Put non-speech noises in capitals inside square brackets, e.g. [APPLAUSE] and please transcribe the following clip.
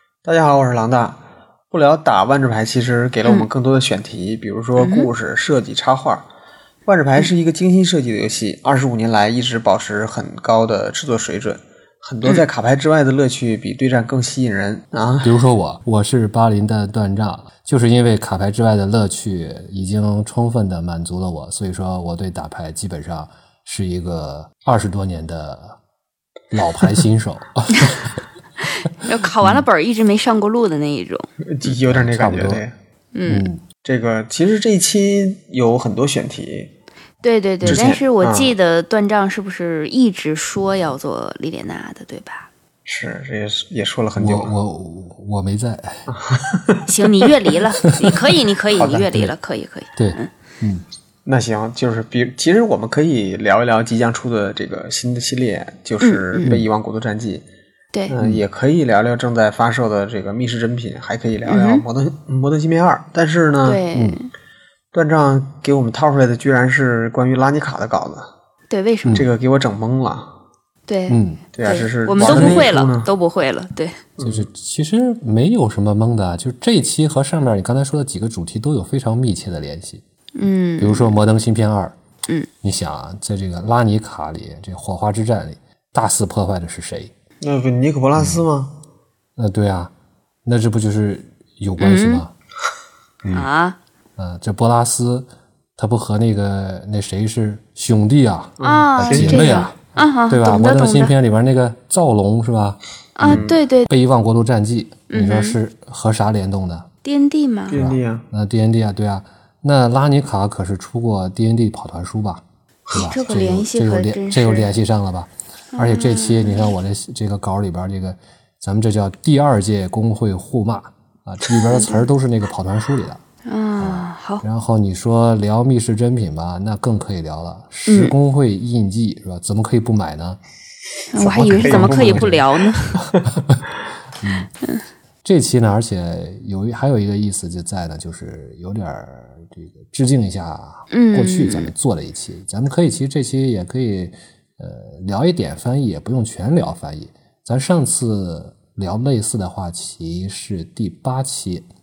大家好，我是狼大。不聊打万智牌，其实给了我们更多的选题，比如说故事、设计、插画。万智牌是一个精心设计的游戏，二十五年来一直保持很高的制作水准。很多在卡牌之外的乐趣比对战更吸引人啊！ [LAUGHS] 比如说我，我是巴林的断杖，就是因为卡牌之外的乐趣已经充分的满足了我，所以说我对打牌基本上是一个二十多年的老牌 [LAUGHS] 新手，考完了本儿一直没上过路的那一种。有点那感觉。差不多对，嗯，这个其实这一期有很多选题，对对对之，前但是我记得断杖是不是一直说要做莉莲娜的，对吧？是这也是也说了很我久了。我我没在，行，你越 [LAUGHS] 离了，你可以，你可以，你越离了，可以，可以。对，那行，就是比其实我们可以聊一聊即将出的这个新的系列，就是《被遗忘国度战记》。对，嗯，也可以聊聊正在发售的这个密室珍品，还可以聊聊《摩登、摩登芯片二》。但是呢，嗯对，断账给我们掏出来的居然是关于拉尼卡的稿子，对，为什么？这个给我整懵了。对，嗯，对啊，这是我们都不会网上那一出了呢，都不会了。对，就是其实没有什么懵的啊，就这期和上面你刚才说的几个主题都有非常密切的联系，嗯比如说《摩登芯片二》，嗯，你想啊，在这个拉尼卡里，这火花之战里，大肆破坏的是谁？那不尼可波拉斯吗？那对啊，那这不就是有关系吗？啊啊、这波拉斯他不和那个那谁是兄弟啊，啊，姐这妹样啊，啊哈，对吧？懂摩的登懂新的片里边那个造龙是吧？啊，对对，被遗忘国度战记，你嗯说是和啥联动的？天地嘛，对地啊，那 D N D 啊，对啊，那拉尼卡可是出过 D N D 跑团书吧？对吧？这个有联系这有可联真这有是啊联系上了吧？而且这期你看我这这个稿里边这个，咱们这叫第二届工会互骂啊，这里边的词儿都是那个跑团书里的。啊，好，然后你说聊密室珍品吧，那更可以聊了。十工会印记、是吧？怎么可以不买呢？我还以为是怎么可以不聊呢？这期呢，而且有一还有一个意思就在呢，就是有点儿这个致敬一下啊嗯过去咱们做的一期，咱们可以其实这期也可以呃聊一点翻译，也不用全聊翻译。咱上次聊类似的话题是第八期，